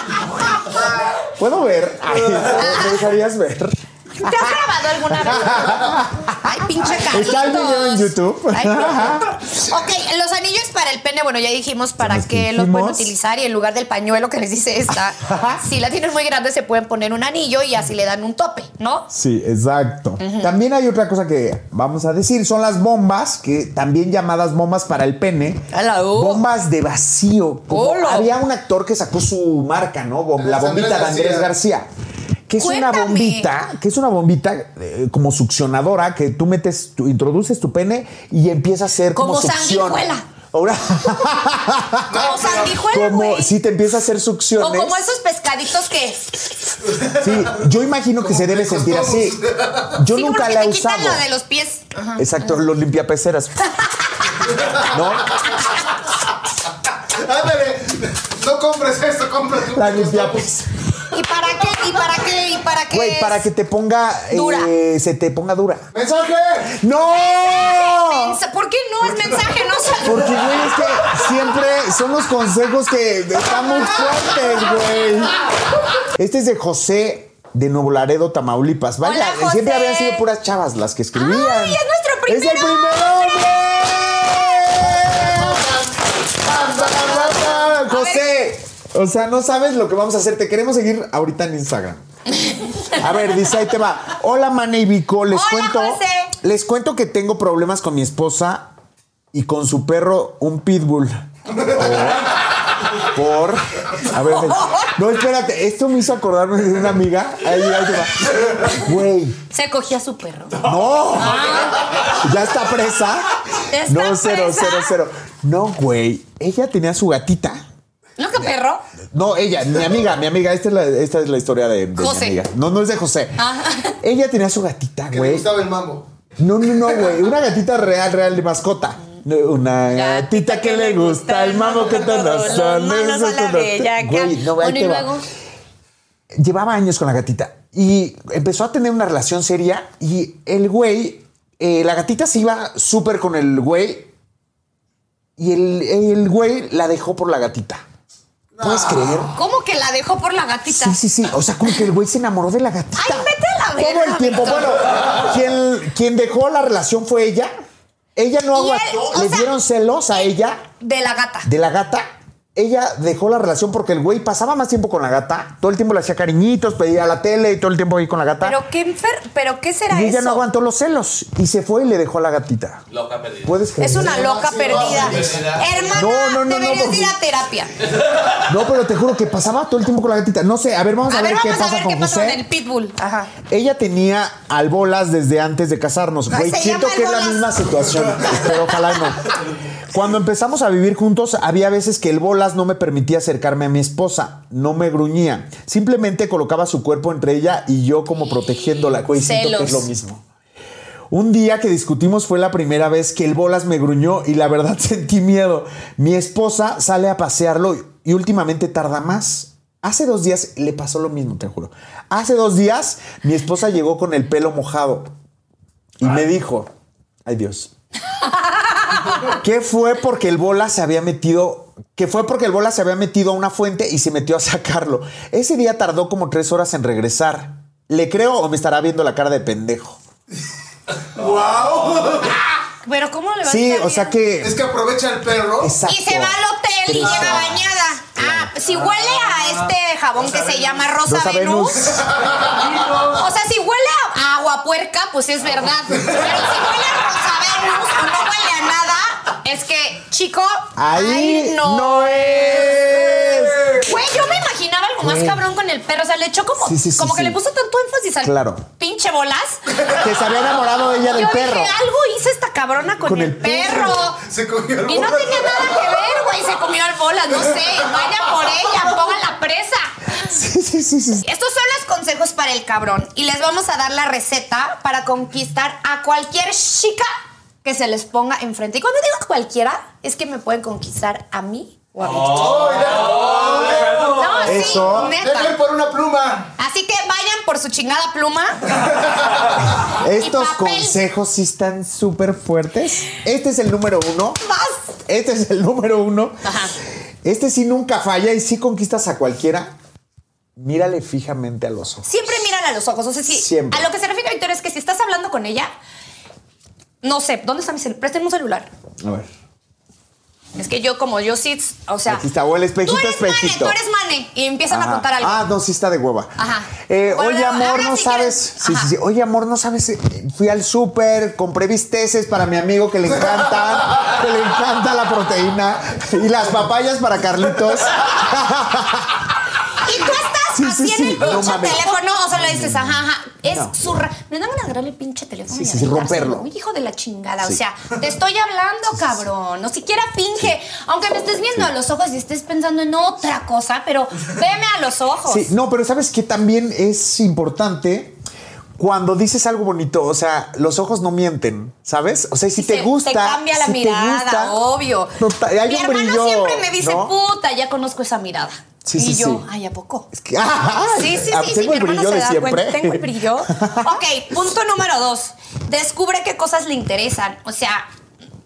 ¿Puedo ver? Ay, ¿Me dejarías ver? ¿Te has grabado alguna vez? Ay, pinche Carlitos. Está el video en YouTube. Ay, no. ok, los anillos para el pene, bueno, ya dijimos para Los que qué los pueden dijimos. utilizar y en lugar del pañuelo que les dice esta, si la tienen muy grande se pueden poner un anillo y así le dan un tope, ¿no? Sí, exacto. También hay otra cosa que vamos a decir, son las bombas, que también llamadas bombas para el pene. A la U. Bombas de vacío. Como oh. Hola. había un actor que sacó su marca, ¿no? Bom- La Andrés bombita de Andrés García. Que es una Cuéntame. bombita, que es una bombita eh, como succionadora que tú metes, tú introduces tu pene y empieza a hacer como, Como succión. sanguijuela. Ahora, Como sanguijuela, Ah, como güey. si te empieza a hacer o succiones. como esos pescaditos que Sí, yo imagino que se debe ricos sentir todos. así. Yo sí, como nunca que la he te quitan usado. la de los pies. Ajá. Exacto, los limpiapeceras. ¿No? Ándale. No compres esto, compras un- La limpiapeceras. ¿Y para qué? ¿Y para qué? ¿Y para qué? Güey, para es? que te ponga. Dura. eh, se te ponga dura. ¡Mensaje! ¡No! Mensa- ¿Por qué no es mensaje? No sé. Porque, güey, es que siempre son los consejos que están muy fuertes, güey. Este es de José de Nuevo Laredo, Tamaulipas. Vaya, Hola, José. siempre habían sido puras chavas las que escribían. ¡Ay, es nuestro primer ¡Es el primer hombre! José, o sea, no sabes lo que vamos a hacer. Te queremos seguir ahorita en Instagram. A ver, dice ahí te va. Hola, Mane y Vico. Les Hola, cuento. José. Les cuento que tengo problemas con mi esposa y con su perro, un pitbull. Oh, Por. A ver, ven. no, espérate. Esto me hizo acordarme de una amiga. Ahí, ahí te va. Güey, Se cogía a su perro. Ah. no. Ya está presa. ¿Está no, cero, presa? cero, cero. No, güey. Ella tenía su gatita. ¿No que perro? No, ella, mi amiga, mi amiga, esta es la, esta es la historia de, de José. mi amiga. No, no es de José. Ah. Ella tenía su gatita, Que le güey. gustaba el mambo. No, no, no, güey. Una gatita real, real de mascota. No, Una gatita que le gusta el mamo que te Los manos a la bellaca. Güey, no, ahí Bueno, y te va. luego- Llevaba años con la gatita y empezó a tener una relación seria y el güey, eh, la gatita se iba súper con el güey y el, el güey la dejó por la gatita. ¿Puedes creer? ¿Cómo que la dejó por la gatita? Sí, sí, sí. O sea, como que el güey se enamoró de la gatita. Ay, vete a la Todo verga, el tiempo. Víctor. Bueno, quien, quien dejó la relación fue ella. Ella no Y él, aguantó. o Le sea- dieron celos a ella De la gata. de la gata. Ella dejó la relación porque el güey pasaba más tiempo con la gata. Todo el tiempo le hacía cariñitos, pedía la tele y todo el tiempo ahí con la gata. ¿Pero qué, enfer- ¿Pero qué será y ella eso? no aguantó los celos y se fue y le dejó a la gatita. Loca perdida. ¿Puedes creer? Es una loca Sí, perdida. no, Hermana, no, no, no, deberías porque- ir a terapia. No, pero te juro que pasaba todo el tiempo con la gatita. No sé, a ver, vamos a, A ver, ver, qué vamos a pasa ver con qué pasa José. con el pitbull. Ajá. Ella tenía albolas desde antes de casarnos. Güey, Se siento llama que es la albolas. misma situación, pero ojalá no. Cuando empezamos a vivir juntos, había veces que el bolas no me permitía acercarme a mi esposa, no me gruñía. Simplemente colocaba su cuerpo entre ella y yo como protegiéndola. Güey, siento que es lo Celos. mismo. Un día que discutimos fue la primera vez que el bolas me gruñó y la verdad sentí miedo. Mi esposa sale a pasearlo y- y últimamente tarda más. Hace dos días le pasó lo mismo, te juro. Hace dos días mi esposa llegó con el pelo mojado y me dijo, ay Dios, que fue porque el bola se había metido, que fue porque el bola se había metido a una fuente y se metió a sacarlo. Ese día tardó como tres horas en regresar. ¿Le creo o me estará viendo la cara de pendejo? Pero ¿cómo le va Sí, a estar o sea bien? que. Es que aprovecha el perro. Exacto. Y se va al hotel y Triste. lleva bañada. Ah, si huele a este jabón que se llama Rosa, Rosa Venus. Venus. O sea, si huele a agua puerca, pues es verdad. Pero si huele a Rosa Venus o no huele a nada, es que, chico, Ahí ay, no. no es. Güey, yo me imaginaba algo más cabrón con el perro. O sea, le echó como, Sí, sí, sí, como que sí. le puso tanto énfasis al Claro. pinche bolas. Que se había enamorado ella del yo perro. dije, algo hizo esta cabrona con, Con el, el perro. perro. Se cogió el Y no bolas. tenía nada que ver, güey. Se comió al bola, no sé. Vaya por ella, pongan la presa. Sí, sí, sí, sí. Estos son los consejos para el cabrón. Y les vamos a dar la receta para conquistar a cualquier chica que se les ponga enfrente. Y cuando digo cualquiera, es que me pueden conquistar a mí o a Víctor. Oh. No, sí, Eso. Dejen neta. por una pluma. Así que vayan por su chingada pluma. Estos papel. consejos sí están súper fuertes. Este es el número uno. Vas. Este es el número uno. Ajá. Este sí nunca falla y sí conquistas a cualquiera. mírale fijamente al oso. Siempre miran a los ojos. O sea, si Siempre. a lo que se refiere Victoria es que si estás hablando con ella, no sé, ¿dónde está mi celular? Préstame un celular. A ver. Es que yo, como yo sí, o sea. Aquí está, o el espejito, Tú eres espejito. mane, tú eres mane. Y empiezan Ajá. a contar algo. Ah, no, sí está de hueva. Ajá. Eh, Bueno, oye, amor, habla no si sabes. quieres. Sí, sí, Ajá. sí. Oye, amor, no sabes. eh, Fui al súper, compré bisteces para mi amigo que le encanta, que le encanta la proteína y las papayas para Carlitos. Y tú estás Sí, sí, así en sí. el No pinche mames. teléfono, o sea, le dices, ajá, ajá. Es No. su ra- Me dan ganas de agarrarle el pinche teléfono. Sí, y sí, sí, aventárselo. romperlo. Uy, hijo de la chingada. Sí. O sea, te estoy hablando, cabrón. No siquiera finge. Aunque me estés viendo a los ojos y estés pensando en otra cosa, pero veme a los ojos. Sí, no, pero sabes que también es importante cuando dices algo bonito, o sea, los ojos no mienten, ¿sabes? O sea, si Y te se- gusta, Te cambia la si te mirada, gusta, obvio. no ta- hay Mi un hermano brillo, siempre me dice, ¿no? puta, ya conozco esa mirada. Sí, y sí, yo, sí. ay, ¿a poco? Es que- ¡Ah! Sí, sí, Ah, sí, sí, Tengo mi el hermano brillo se de da siempre. cuenta, tengo el brillo. Ok, punto número dos. Descubre qué cosas le interesan. O sea,